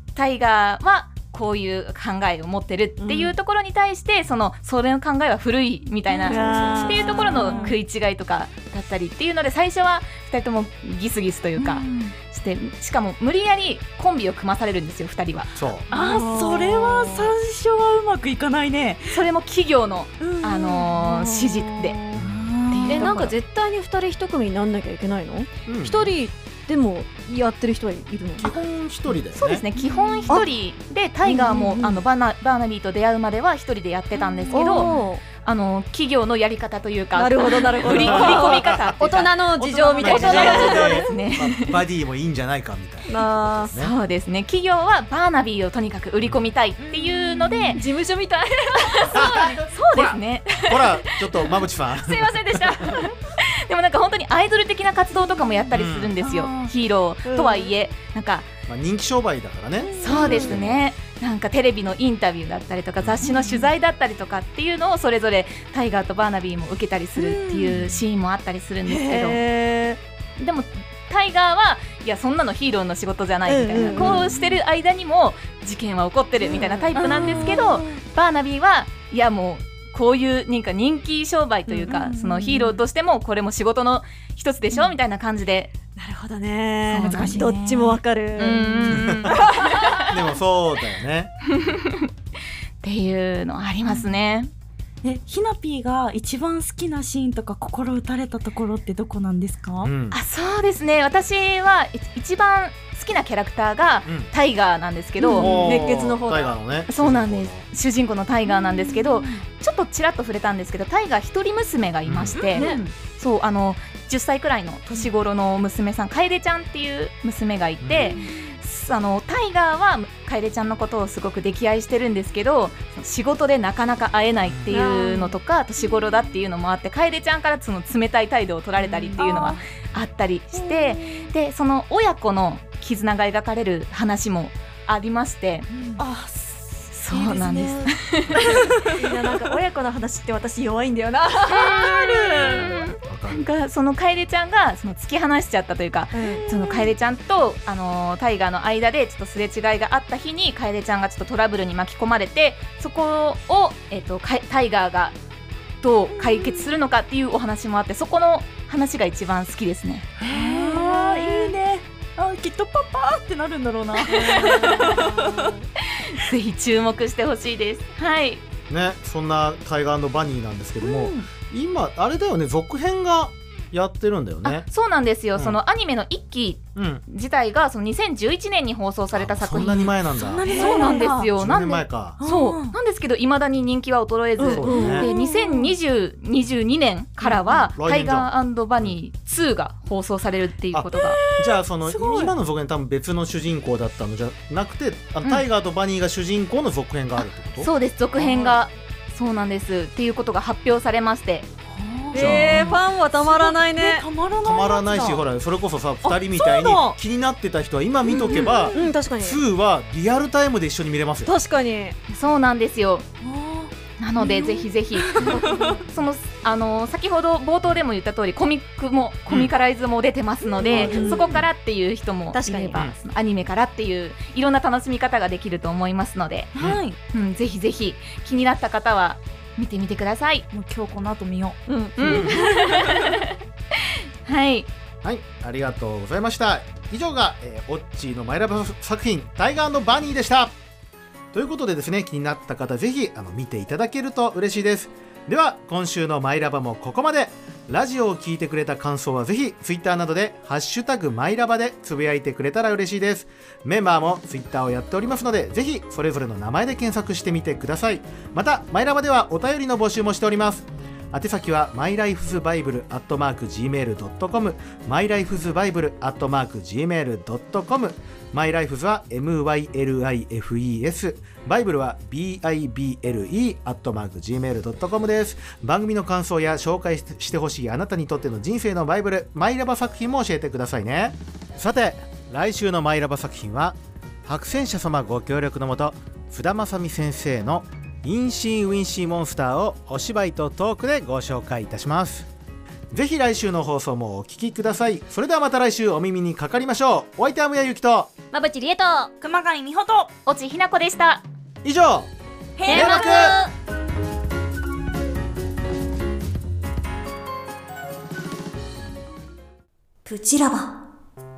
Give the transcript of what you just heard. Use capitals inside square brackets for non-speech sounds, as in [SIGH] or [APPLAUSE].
タイガーはこういう考えを持ってるっていうところに対して、そのそれの考えは古いみたいな、なっていうところの食い違いとかだったりっていうので最初は2人ともギスギスというか、うんしてしかも無理やりコンビを組まされるんですよ2人は。そうあーそれは最初はうまくいかないねそれも企業の、あのー指示で。えだからなんか絶対に2人一組になんなきゃいけないの、うん一人でもやってる人はいるの基本一人だよねそうですね基本1人でタイガーもうんうんうんあのバナバーナビーと出会うまでは1人でやってたんですけどおーあの企業のやり方というかなるほどなるほど売り売り込み方ってい大うか人の事情みたいな大人のね事情ですねまあバディもいいんじゃないかみたいな [LAUGHS] なあねそうですね企業はバーナビーをとにかく売り込みたいっていうので事務所みたい [LAUGHS] そうですねほらちょっと馬淵さん [LAUGHS] すいませんでした [LAUGHS] でもなんか本当にアイドル的な活動とかもやったりするんですよ、うんあーヒーローとはいえ、なんかまあ人気商売だからねそうですね、なんかテレビのインタビューだったりとか雑誌の取材だったりとかっていうのをそれぞれタイガーとバーナビーも受けたりするっていうシーンもあったりするんですけへどでもタイガーはいやそんなのヒーローの仕事じゃないみたいな、うんうんうんこうしてる間にも事件は起こってるみたいなタイプなんですけど、あーバーナビーはいやもうこういうなんか人気商売というか、うんそのヒーローとしてもこれも仕事の一つでしょ、みたいな感じで、なるほどねそう難しいねどっちもわかるうんうんうんっでもそうだよねていうのありますね。えひなぴーが一番好きなシーンとか心打たれたところってどこなんですか、うんあそうですね私はい一番好きなキャラクターがうんタイガーなんですけど、おー熱血の方だタイガーのねそうなんです主人公のタイガーなんですけど、ちょっとちらっと触れたんですけどタイガー一人娘がいまして、ねそうあの10歳くらいの年頃の娘さん楓ちゃんっていう娘がいて、あのタイガーは楓ちゃんのことをすごく溺愛してるんですけど仕事でなかなか会えないっていうのとか年頃だっていうのもあって楓ちゃんからその冷たい態度を取られたりっていうのはあったりして、でその親子の絆が描かれる話もありましてあそうなんですいいすねいやなんか親子の話って私弱いんだよなわかなるんかその楓ちゃんがその突き放しちゃったというか [LAUGHS] その楓ちゃんと、あのータイガーの間でちょっとすれ違いがあった日に楓ちゃんがちょっとトラブルに巻き込まれてそこを、えっとかいタイガーがどう解決するのかっていうお話もあってそこの話が一番好きですね。 [LAUGHS] あーいいねあきっとパパってなるんだ [LAUGHS] ろうなぜひ注目してほしいです。はい、ねそんなタイガーバニーなんですけども、うん今あれだよね続編がやってるんだよねあそうなんですよ、うんそのアニメの一期うん自体がその2011年に放送された作あそんなに品前なんだそんなにそうなんですよ10な年ん前でかそうなんですけどいまだに人気は衰えず、うんそうだでねん202022年からは、うんうんタイガーバニー2が放送されるっていうことが、じゃあそのすごい今の続編多分別の主人公だったのじゃなくてあのうんタイガーとバニーが主人公の続編があるってこと、そうです続編がそうなんですっていうことが発表されましてじゃあえーファンはたまらないねたまらないたまらないしほららそれこそさ2人みたいにそうなの気になってた人は今見とけば、うん確かに2はリアルタイムで一緒に見れますよ確かにそうなんですよなのでぜひぜひ [LAUGHS] そのあの先ほど冒頭でも言った通りコミックもコミカライズも出てますので、うんそこからっていう人も確いかにれうんばそのアニメからっていういろんな楽しみ方ができると思いますので、はいうん、ぜひぜひ気になった方は見てみてください。もう今日この後見ようんうんはいはいありがとうございました以上が、えーオッチーのマイラブ作品「タイガーバニー」でしたということでですね気になった方ぜひあの見ていただけると嬉しいですでは今週の「マイラバ」もここまでラジオを聞いてくれた感想はぜひ Twitter などで「ハッシュタグマイラバ」でつぶやいてくれたら嬉しいですメンバーも Twitter をやっておりますのでぜひそれぞれの名前で検索してみてくださいまたマイラバではお便りの募集もしております宛先は mylifesbible.gmail.com mylifesbible.gmail.com mylifes は mylifes バイブルは bible.gmail.com です番組の感想や紹介してほしいあなたにとっての人生のバイブルマイラバ作品も教えてくださいねさて来週のマイラバ作品は白戦者様ご協力のもと津田正美先生の「インシーウィンシーモンスター」をお芝居とトークでご紹介いたしますぜひ来週の放送もお聞きくださいそれではまた来週お耳にかかりましょうお相手はむやゆきとまぶちりえと熊谷美穂と落ちひなこでした以上閉幕プチラバ。